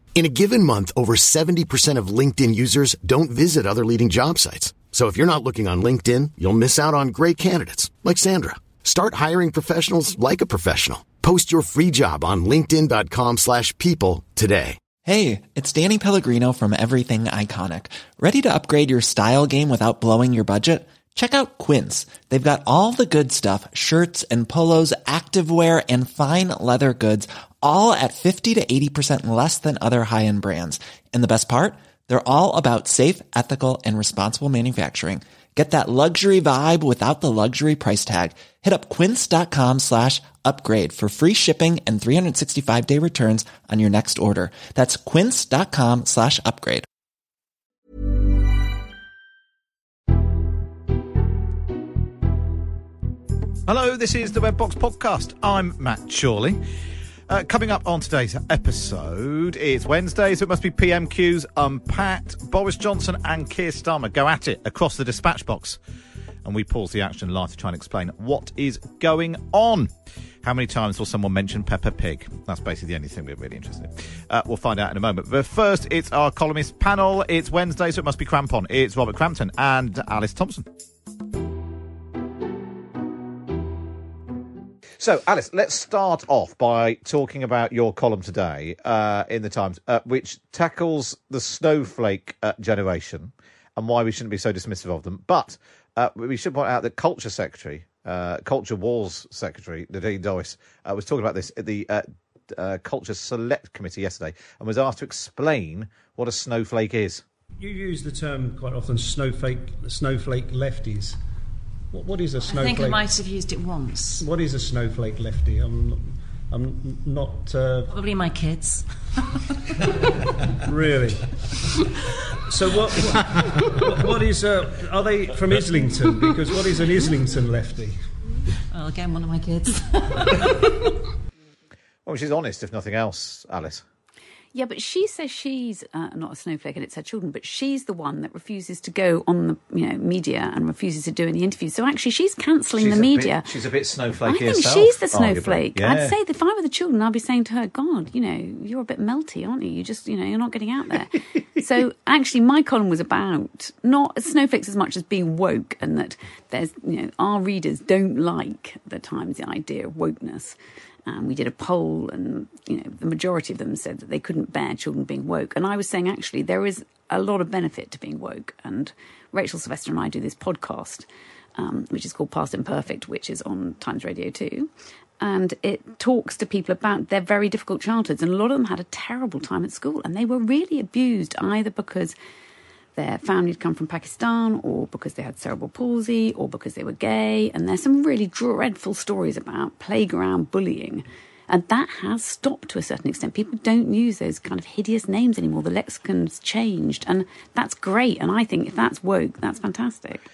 In a given month, over 70% of LinkedIn users don't visit other leading job sites. So if you're not looking on LinkedIn, you'll miss out on great candidates like Sandra. Start hiring professionals like a professional. Post your free job on linkedin.com/people today. Hey, it's Danny Pellegrino from Everything Iconic. Ready to upgrade your style game without blowing your budget? Check out Quince. They've got all the good stuff, shirts and polos, activewear and fine leather goods, all at 50 to 80% less than other high-end brands. And the best part? They're all about safe, ethical and responsible manufacturing. Get that luxury vibe without the luxury price tag. Hit up quince.com slash upgrade for free shipping and 365 day returns on your next order. That's quince.com slash upgrade. Hello, this is the Red Box Podcast. I'm Matt Chorley. Uh, coming up on today's episode, it's Wednesday, so it must be PMQ's Unpacked. Boris Johnson and Keir Starmer go at it across the dispatch box. And we pause the action live to try and explain what is going on. How many times will someone mention Peppa Pig? That's basically the only thing we're really interested in. Uh, we'll find out in a moment. But first, it's our columnist panel. It's Wednesday, so it must be Crampon. It's Robert Crampton and Alice Thompson. So, Alice, let's start off by talking about your column today uh, in the Times, uh, which tackles the snowflake uh, generation and why we shouldn't be so dismissive of them. But uh, we should point out that Culture Secretary, uh, Culture Wars Secretary Nadine Dorries, uh, was talking about this at the Culture Select Committee yesterday and was asked to explain what a snowflake is. You use the term quite often, snowflake, snowflake lefties. What, what is a snowflake? I think I might have used it once. What is a snowflake lefty? I'm, I'm not uh, Probably my kids. really. So what? What, what is? Uh, are they from Islington? Because what is an Islington lefty? Well, again, one of my kids. Well, she's honest, if nothing else, Alice. Yeah, but she says she's uh, not a snowflake and it's her children, but she's the one that refuses to go on the you know media and refuses to do any interviews. So actually, she's cancelling the media. bit- she's a bit snowflake. I think herself, she's the snowflake. Yeah. I'd say that if I were the children, I'd be saying to her, "God, you know, you're a bit melty, aren't you? You just, you know, you're not getting out there." so actually, my column was about not snowflakes as much as being woke, and that there's, you know, our readers don't like the Times the idea of wokeness. And we did a poll, and you know, the majority of them said that they couldn't bear children being woke. And I was saying, actually, there is a lot of benefit to being woke. And Rachel Sylvester and I do this podcast, um, which is called Past Imperfect, which is on Times Radio 2. And it talks to people about their very difficult childhoods. And a lot of them had a terrible time at school, and they were really abused either because their family had come from Pakistan, or because they had cerebral palsy, or because they were gay. And there's some really dreadful stories about playground bullying. And that has stopped to a certain extent. People don't use those kind of hideous names anymore. The lexicon's changed, and that's great. And I think if that's woke, that's fantastic.